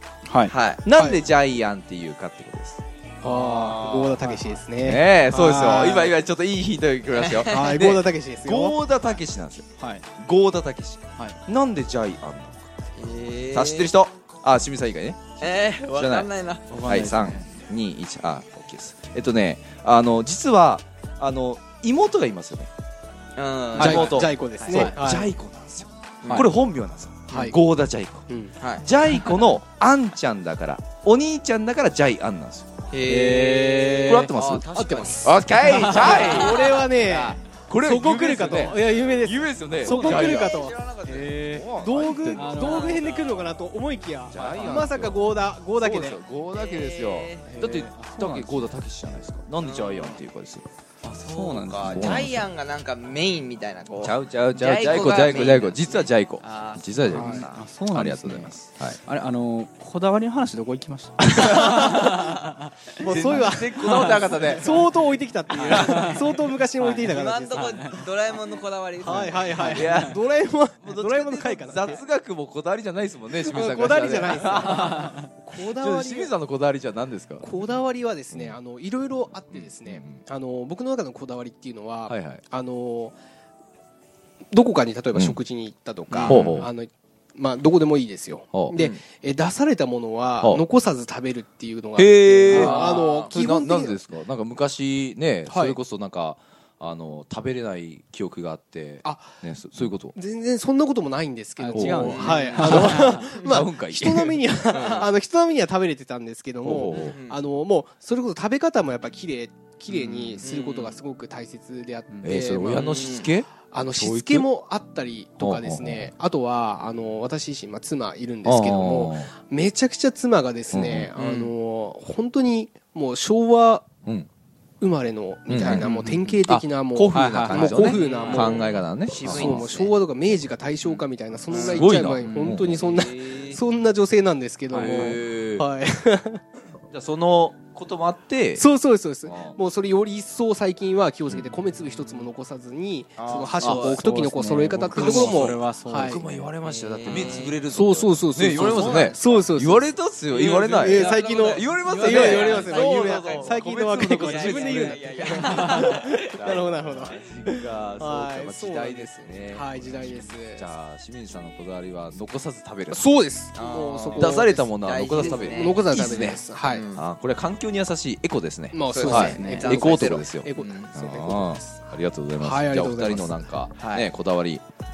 はい。はいなんでジャイアンっていうかってことです、ああ、ゴーダたけしですね。ねえそうですよはい今今ちょっといいヒントが来ましたよはい、でゴーダたけしですよ。ゴーダたけしなんですよはい。ゴーダたけしはい。なんでジャイアンなのえさあ知ってる人あ清水さん以外ねえーわかんないなはい321あオッケーですえっとねあの実はあの妹がいますよね、うんジャイコ妹ジャイコですそねう、。はいジャイコなんですよ、はいこれ本名なんですよ、はいゴーダジャイコうんはいジャイコのあんちゃんだからお兄ちゃんだからジャイアンなんですよへこれ合ってます合ってますオッケージャイこれはね、これそこ来るかと。い有や、夢です。名ですよねそこ来るか知と。らなかったです道具、あの道具編で来るのかなと思いきやジャイアン、まさかゴーダ、ゴーダけ家でで。ゴーダ家ですよへだってだそうなんけですゴーダたけしじゃないですかなんでジャイアンっていうかですよあ、そそううななんんでかジャイアンがなんかメインみたいなこうちゃうちゃうちゃうジジャイャイココジがャイコジャイコメイン実はジャイコあー実はジャイコすですね。あ、そうなあんりでがすとうございねま。すはいあれ、あのこだわりの話どこ行きました もうそういうわ、全然こだわってなかったね相当置いてきたっていう。相当昔に置いてきた今形でんすと。こドラえもんのこだわりですねはいはいはいいやい。ドラえもん、どっドちラえかもんの回かな。雑学もこだわりじゃないですもんね清水さんこだわりじゃないいですね。こだわり。清水さんのこだわりじゃ何ですかこだわりはですね、あのいろいろあってですね、あの僕の中のこだわりっていうのは、はいはいあのどこかに例えうばん食事に行ったとか、ほうほうあのまあ、どこでもいいですよほうで、え出されたものはほう残さず食べるっていうのがあってへえあのそれ基な本的なんにでですかなんか昔ね、はいそれこそなんかあの食べれない記憶があってあね、そそういうこと全然そんなこともないんですけどあ違うんですねはいあの ま違うんかあい人の目にはあの人の目には食べれてたんですけどほうもほうほうんあのもうそれこそ食べ方もやっぱ綺麗綺麗にすることがすごく大切であって、うんえーそれまあ親のしつけ、あのしつけもあったりとかですねあとはあの私自身、まあ、妻いるんですけどもめちゃくちゃ妻がですね、うんうんあの本当にもう昭和あー、うん、生まれのみたいな、もう典型的なもう古風な感じのねもう古風なもう考え方だね渋そいうんですねもう昭和とか明治か大正かみたいなそのぐらいす言っごいちなゃえば本当にそんなへーそんな女性なんですけども、へーはい、じゃあそのこともあってそうそうですそうですあーもうそれより一層最近は気をつけて米粒一つも残さずにそあーの箸を置く時のこう揃え方っていうところ僕ももそれはそうですは僕も言われましたよだって目つぶれるぞそうそうそうそうね言われますよねそうそうそう言われたっすよ言われないえー最近の言われますよね言われ言われますよねそう有名なそうそう最近の若い子米粒自分で言うなっていやいやいやなるほどなるほどマジかそうか時代ですねはい時代ですじゃあ清水さんのこだわりは残さず食べるそうですあーもうそこ出されたもものは大事残らずですね食べる残さいいっず食すべねるですはい、うんあーこれは環境に優しいエコですねまあそうはでいすね、エコオートロですよエコうんそうエコあーありがとうございます、はいありじゃあおがとうござ二います人のなんか、はいねこだわり